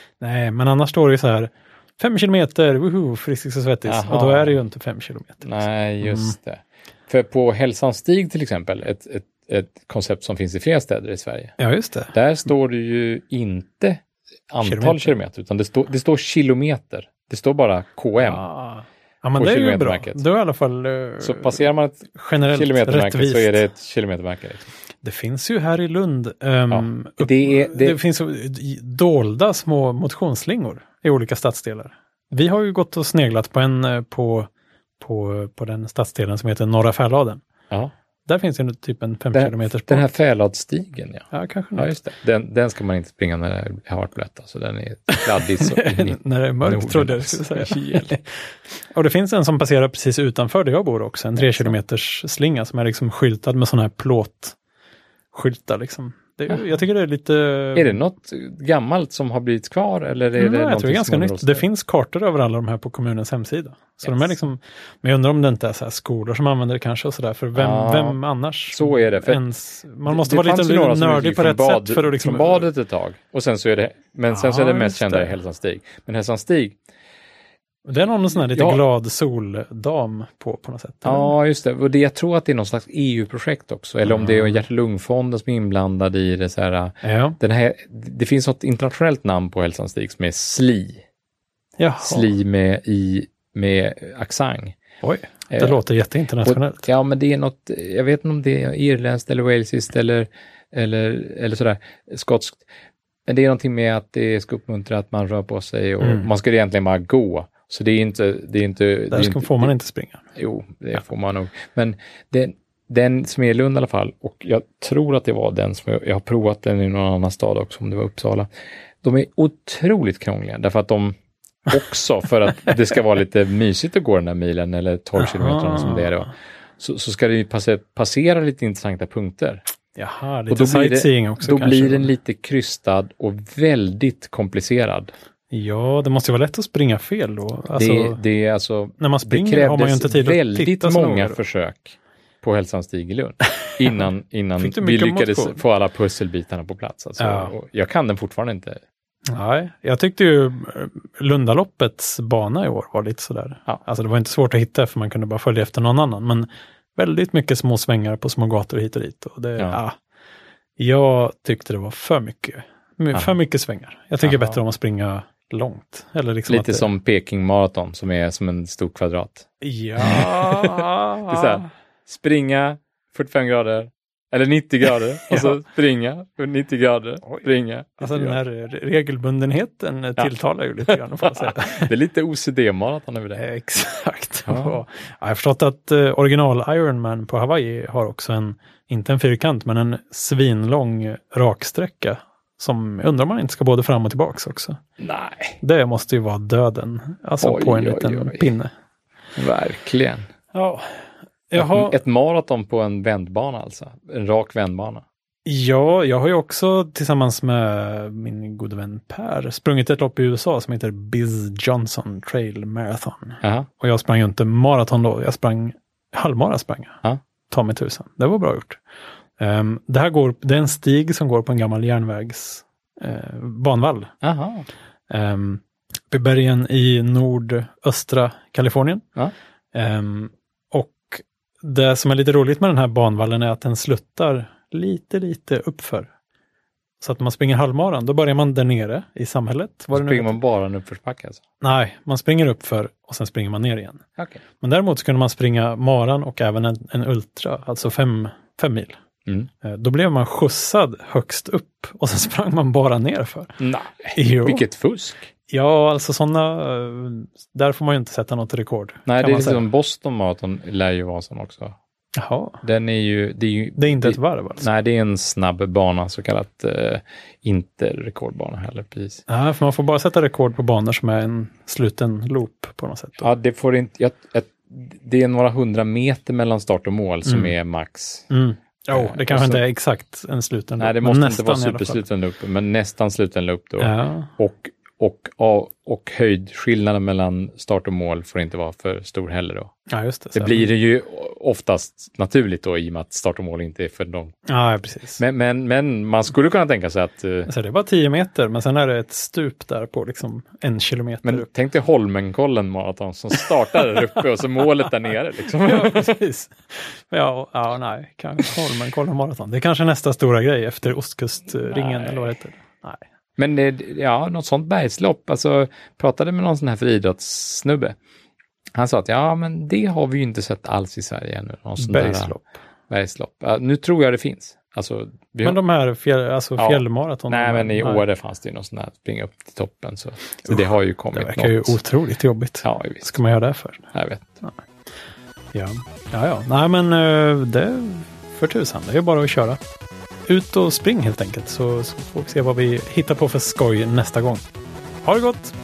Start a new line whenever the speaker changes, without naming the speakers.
Nej, men annars står det ju så här, fem kilometer, woho, Friskis och Svettis.
Jaha.
Och då är det ju inte fem kilometer.
Nej, just det. För på Hälsans stig till exempel, ett, ett, ett koncept som finns i flera städer i Sverige,
Ja, just det.
där står det ju inte antal kilometer,
Kilometer.
utan det, står det står kilometer. Det står bara KM.
Ja, Ah. ja men
På
det är ju bra.
kilometermärket.
Då är i alla fall eh,
Så passerar man ett
generellt
kilometermärke
rättvist.
så är det ett kilometermärke. Liksom.
Det finns ju här i Lund. ehm, upp,
det
det,
är- det-
finns så- i- dolda små motionsslingor i olika stadsdelar. Vi har ju gått och sneglat på en eh, på, på, på den stadsdelen som heter Norra Färladen.
Ja.
Där finns ju typ en fem
Den,
kilometers
den här Fäladstigen, ja.
Ja, kanske
Ja,
något.
just det. Den, den ska man inte springa när det har varit blött. Alltså, den är kladdig så in i
När det är
Norden
mörkt trodde jag du
också.
skulle säga. och det finns en som passerar precis utanför där jag bor också, en tre kilometers slinga som är liksom skyltad med sådana här plåtskyltar. Liksom. Det är, ju- jag tycker det är lite...
Är det något gammalt som har blivit kvar? Eller är det
Nej, Mm, jag tror det
någonting
är ganska
som har
nytt.
rostat?
Det finns kartor över alla de här på kommunens hemsida. Så de är
Yes.
liksom, men jag undrar om det inte är så här skolor som använder det kanske och sådär, för vem,
Ja,
vem annars?
Så är det. För
ens, man måste
det
vara
fanns
lite
ju några som
nördig
gick
på
från
rätt
bad-
sätt för att liksom...
Från badet ett tag. Och sen så är det, men sen så är det
Ja,
mest
just
kända
det.
i Hälsans stig. Men Hälsans stig,
Det är någon sån här lite
Ja.
glad soldam på, på något sätt.
ja just det. Och det, jag tror att det är någon slags EU-projekt också. Eller om det
Ah.
är hjärt-lungfonden som är inblandad i det. Så här, äh,
Ja.
den här, det finns något internationellt namn på Hälsans stig som är SLI.
Jaha.
SLI med, i, med accent.
Oj, det
Eh,
låter jätteinternationellt.
Ja, men det är något, jag vet inte om det är irländskt eller walesiskt eller, eller, eller sådär, skotskt. Men det är någonting med att det ska uppmuntra att man rör på sig och
Mm.
man ska egentligen bara gå. Så det är inte... Det är inte, det
Där
är
ska,
inte
får man inte springa.
Jo, det får man nog. Men det, den som är i Lund i alla fall, och jag tror att det var den som jag, jag har provat den i någon annan stad också, om det var Uppsala. De är otroligt krångliga, därför att de också, för att det ska vara lite mysigt att gå den där milen, eller 12
Ah.
kilometer som det är då, så, så ska det ju passera, passera lite intressanta punkter.
Jaha,
Och
lite
då blir,
sightseeing
det,
också
då
kanske.
blir den lite krystad och väldigt komplicerad.
Ja, det måste ju vara lätt att springa fel då. Alltså,
det, det är alltså
när man
Det
springer har man ju inte
krävdes
tid att
väldigt
titta så
många
noga. då.
försök på Hälsans stig i Lund innan, innan
Fick du
vi
mycket
lyckades
motion?
få alla pusselbitarna på plats. Alltså,
Ja.
Och Jag kan den fortfarande inte.
Nej, jag tyckte ju eh, Lundaloppets bana i år var lite sådär.
Ja.
Alltså det var inte svårt att hitta för man kunde bara följa efter någon annan. Men väldigt mycket små svängar på små gator hit och dit. Och det,
Ja.
ja. Jag tyckte det var för mycket. My- För
Aha.
mycket svängar. Jag tycker
Aha.
bättre om att springa långt. Eller liksom att
Lite
det,
som Peking Marathon som är som en stor kvadrat.
Ja.
Det är så här, springa 45 grader, eller 90 grader, och så springa 90 grader,
Oj.
springa. 90
Alltså den
grader.
här re- regelbundenheten eh,
Ja.
tilltalar ju lite grann. Får jag säga.
Det är lite OCD-maraton över det.
Eh, Exakt.
Ja.
Och, ja, jag har förstått att eh, original Ironman på Hawaii har också en, inte en fyrkant, men en svinlång raksträcka. Som jag undrar om man inte ska både fram och tillbaks också.
Nej,
Det måste ju vara döden. Alltså
Oj,
på en
oj,
liten
oj.
pinne.
verkligen.
Ja. Jaha,
Ett maraton på en vändbana alltså. En rak vändbana.
ja, jag har ju också tillsammans med min gode vän Per sprungit ett lopp i USA som heter Biz Johnson Trail Marathon.
Jaha.
Och jag sprang ju inte maraton då, jag sprang halvmara sprang jag.
Ja.
Ta mig tusan, det var bra gjort. Ehm, det här går, det är en stig som går på en gammal järnvägs eh, banvall.
Aha.
Um, uppe i bergen i nordöstra Kalifornien.
Ja.
Ehm, och det som är lite roligt med den här banvallen är att den sluttar lite, lite uppför. Så att när man springer halvmaran, då börjar man där nere i samhället. vad det nu
Springer
heter.
man bara en uppförsbacke alltså?
Nej, man springer uppför och sen springer man ner igen.
Okej.
Men däremot så kunde man springa maran och även en, en ultra, alltså fem, fem mil.
Mm.
Eh, Då blev man skjutsad högst upp och sen sprang man bara nerför.
Nej,
Jo.
vilket fusk.
Ja, alltså sådana, där får man ju inte sätta något rekord.
Nej,
kan
det är
man säga.
liksom Boston Marathon lär ju vara sån också.
Jaha,
Den är ju, det är ju,
det är inte ett varv alltså?
nej det är en snabb bana, så kallat eh, inte rekordbana heller precis.
Nej. för man får bara sätta rekord på banor som är en sluten loop på något sätt. då.
Ja, det får inte, jag, jag, det är några hundra meter mellan start och mål som
Mm.
är max.
Mm. Jo,
Eh,
det
och
kanske
så-
inte är exakt en sluten
Nej, det
men
måste inte
nästan
vara
i alla fall.
supersluten loop, men nästan sluten loop då.
Ja.
Och, och, och, och höjdskillnaden mellan start och mål får inte vara för stor heller då.
ja, just det.
Det
så.
blir det ju oftast naturligt då i och med att start och mål inte är för långt.
Ja, precis.
Men, men, men man skulle kunna tänka sig att... eh,
Så Alltså, det är bara 10 meter, men sen är det ett stup där på liksom en kilometer
Men
upp.
tänk dig Holmenkollen maraton som startar där uppe och så målet där nere. Liksom.
Ja, precis. Ja, ja nej, kanske Holmenkollen maraton. Det är kanske nästa stora grej efter ostkustringen
Nej.
eller vad det heter. Nej.
Men eh, ja, något sånt bergslopp. Alltså, pratade med någon sån här friidrottssnubbe. Han sa att ja, men det har vi ju inte sett alls i Sverige ännu. Någon sån
Bergslopp.
Där, bergslopp. Ja, nu tror jag det finns. Alltså, vi har,
Men de här fjäll, alltså
Ja.
fjällmaraton.
nej,
de-
men i
nej,
Åre fanns det ju någon sån här springa upp till toppen. Så, så det har ju
Det
kommit
verkar ju
något.
otroligt jobbigt.
Ja, visst.
Ska man göra det för?
Jag vet.
Ja, ja, ja. Nej, men eh, det för tusan. Det är ju bara att köra. Ut och spring helt enkelt så, så får vi se vad vi hittar på för skoj nästa gång. Ha det gott!